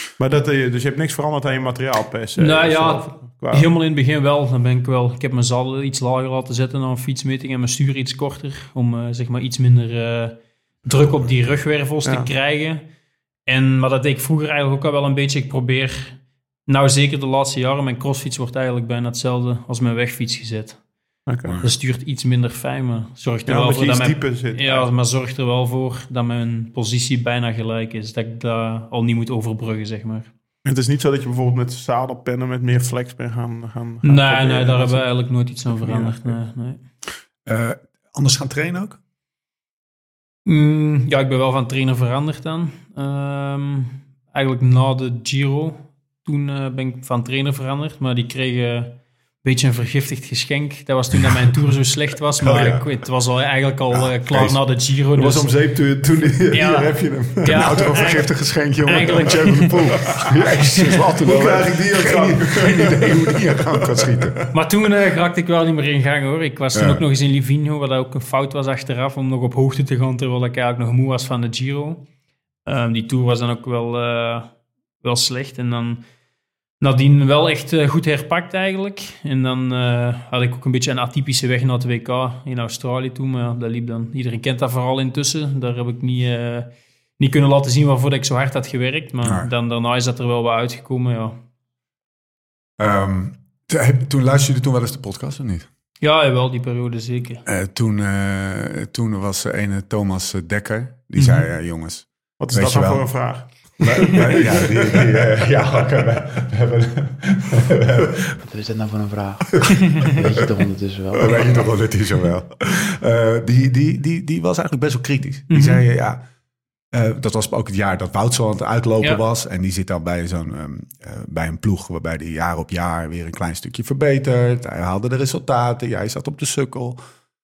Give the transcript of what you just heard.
Maar dat, eh, dus je hebt niks veranderd aan je materiaal per se? Nou ja? Qua- Helemaal in het begin wel. Dan ben ik wel. Ik heb mijn zadel iets lager laten zetten dan een fietsmeting en mijn stuur iets korter. Om eh, zeg maar iets minder eh, druk op die rugwervels Ja. te krijgen. En, maar dat deed ik vroeger eigenlijk ook al wel een beetje. Ik probeer, nou zeker de laatste jaren, mijn crossfiets wordt eigenlijk bijna hetzelfde als mijn wegfiets gezet. Oké. Dat stuurt iets minder fijn, maar zorgt er Ja, wel voor dat mijn zit. ja, maar zorgt er wel voor dat mijn positie bijna gelijk is. Dat ik dat al niet moet overbruggen, zeg maar. Het is niet zo dat je bijvoorbeeld met zadelpennen met meer flex bent gaan, gaan, gaan Nee, proberen. nee, daar hebben we eigenlijk nooit iets aan veranderd. Nee, nee. Eh, anders gaan trainen ook? Mm, ja, ik ben wel van trainer veranderd dan. Ehm, eigenlijk na de Giro. Toen eh, ben ik van trainer veranderd. Maar die kregen beetje een vergiftigd geschenk. Dat was toen dat mijn tour zo slecht was. Maar Oh, ja. ik, het was al, eigenlijk al eh, klaar na de Giro. Dat was dus- om zeep toen, toen hier Ja. heb je hem. ja, een vergiftig geschenk, jongen. Eigenlijk- Poel. Jezus, wat een Hoe krijg ik die aan? geen idee hoe die in gang kan schieten. Maar toen eh, raakte ik wel niet meer in gang hoor. Ik was toen Ja. ook nog eens in Livigno, wat ook een fout was achteraf, om nog op hoogte te gaan, terwijl ik eigenlijk nog moe was van de Giro. Ehm, die tour was dan ook wel, eh, wel slecht. En dan nadien wel echt eh, goed herpakt eigenlijk. En dan eh, had ik ook een beetje een atypische weg naar het WK in Australië toen. Maar dat liep dan. Iedereen kent dat verhaal intussen. Daar heb ik niet, eh, niet kunnen laten zien waarvoor ik zo hard had gewerkt. Maar Ja. dan, daarna is dat er wel wat uitgekomen, ja. Ehm, heb- toen luisterde je toen wel eens de podcast of niet? Ja, wel die periode zeker. Eh, toen, eh, toen was er een Thomas Dekker. Die Mhm. zei, jongens... Wat is dat dan wel. voor een vraag? Ja, die, die, eh, ja, oké, we, we hebben... we hebben- Wat is dat nou voor een vraag? Weet je toch ondertussen wel? Dat weet je toch wel, dat hij zo wel. Eh, die, die, die, die was eigenlijk best wel kritisch. Die Mhm. zei, ja, eh, dat was ook het jaar dat Wout zo aan het uitlopen Ja. was. En die zit dan bij, zo'n, ehm, eh, bij een ploeg waarbij hij jaar op jaar weer een klein stukje verbetert. Hij haalde de resultaten, jij zat op de sukkel.